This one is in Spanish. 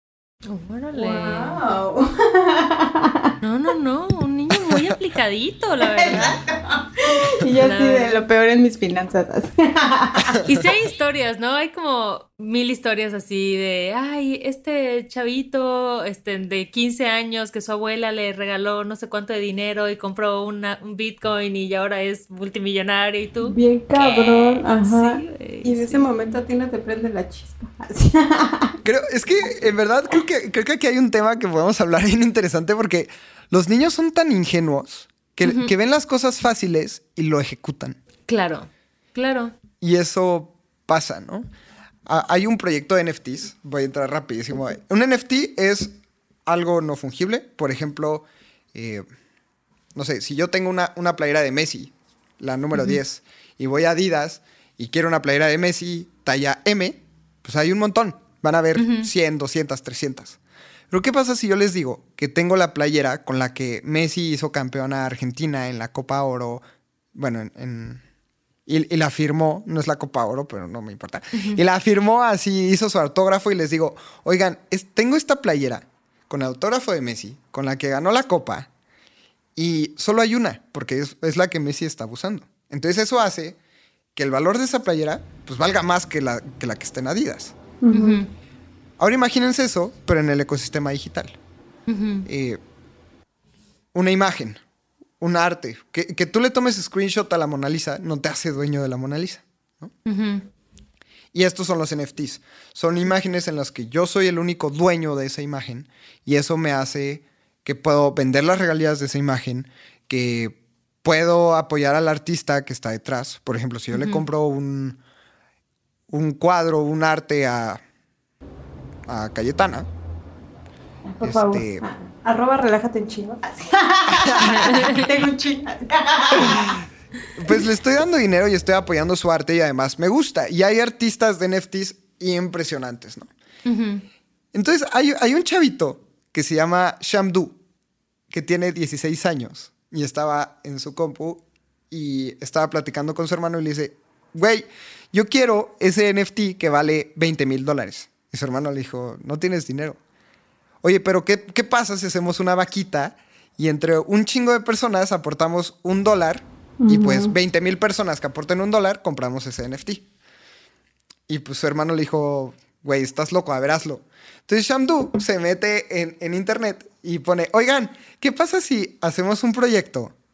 Oh, wow. No, no, no, muy aplicadito, la verdad. y yo así de lo peor en mis finanzas. y si hay historias, ¿no? Hay como mil historias así de, ay, este chavito este, de 15 años que su abuela le regaló no sé cuánto de dinero y compró una, un Bitcoin y ahora es multimillonario y tú. Bien cabrón, ajá. y en ese momento a ti no te prende la chispa. creo, es que en verdad creo que, creo que aquí hay un tema que podemos hablar bien interesante porque los niños son tan ingenuos que, ven las cosas fáciles y lo ejecutan. Claro, claro. Y eso pasa, ¿no? hay un proyecto de NFTs, voy a entrar rapidísimo. Un NFT es algo no fungible, por ejemplo, eh, no sé, si yo tengo una, una, playera de Messi, la número 10, y voy a Adidas y quiero una playera de Messi talla M, pues hay un montón. Van a haber 100, 200, 300. Pero ¿qué pasa si yo les digo que tengo la playera con la que Messi hizo campeona a Argentina en la Copa Oro? Bueno, en, y, la firmó, no es la Copa Oro, pero no me importa. Y la firmó así, hizo su autógrafo y les digo, oigan, tengo esta playera con el autógrafo de Messi, con la que ganó la Copa, y solo hay una, porque es, la que Messi está abusando. Entonces eso hace que el valor de esa playera pues valga más que la que, la que está en Adidas. Ahora imagínense eso, pero en el ecosistema digital. Eh, una imagen, un arte, que, tú le tomes screenshot a la Mona Lisa no te hace dueño de la Mona Lisa. Y estos son los NFTs. Son imágenes en las que yo soy el único dueño de esa imagen y eso me hace que puedo vender las regalías de esa imagen, que puedo apoyar al artista que está detrás. Por ejemplo, si yo le compro un, un cuadro, un arte a a Cayetana. Por favor. Este, arroba relájate en chino. Tengo un chino. pues le estoy dando dinero y estoy apoyando su arte y además me gusta. Y hay artistas de NFTs impresionantes, ¿no? Entonces hay, hay, un chavito que se llama Shamdu, que tiene 16 años y estaba en su compu y estaba platicando con su hermano y le dice, güey, yo quiero ese NFT que vale 20 mil dólares. Y su hermano le dijo, no tienes dinero. Oye, pero ¿qué, pasa si hacemos una vaquita y entre un chingo de personas aportamos un dólar y pues 20 mil personas que aporten un dólar compramos ese NFT? Y pues su hermano le dijo, güey, estás loco, a ver, hazlo. Entonces Shamdu se mete en, en, internet y pone, oigan, ¿qué pasa si hacemos un proyecto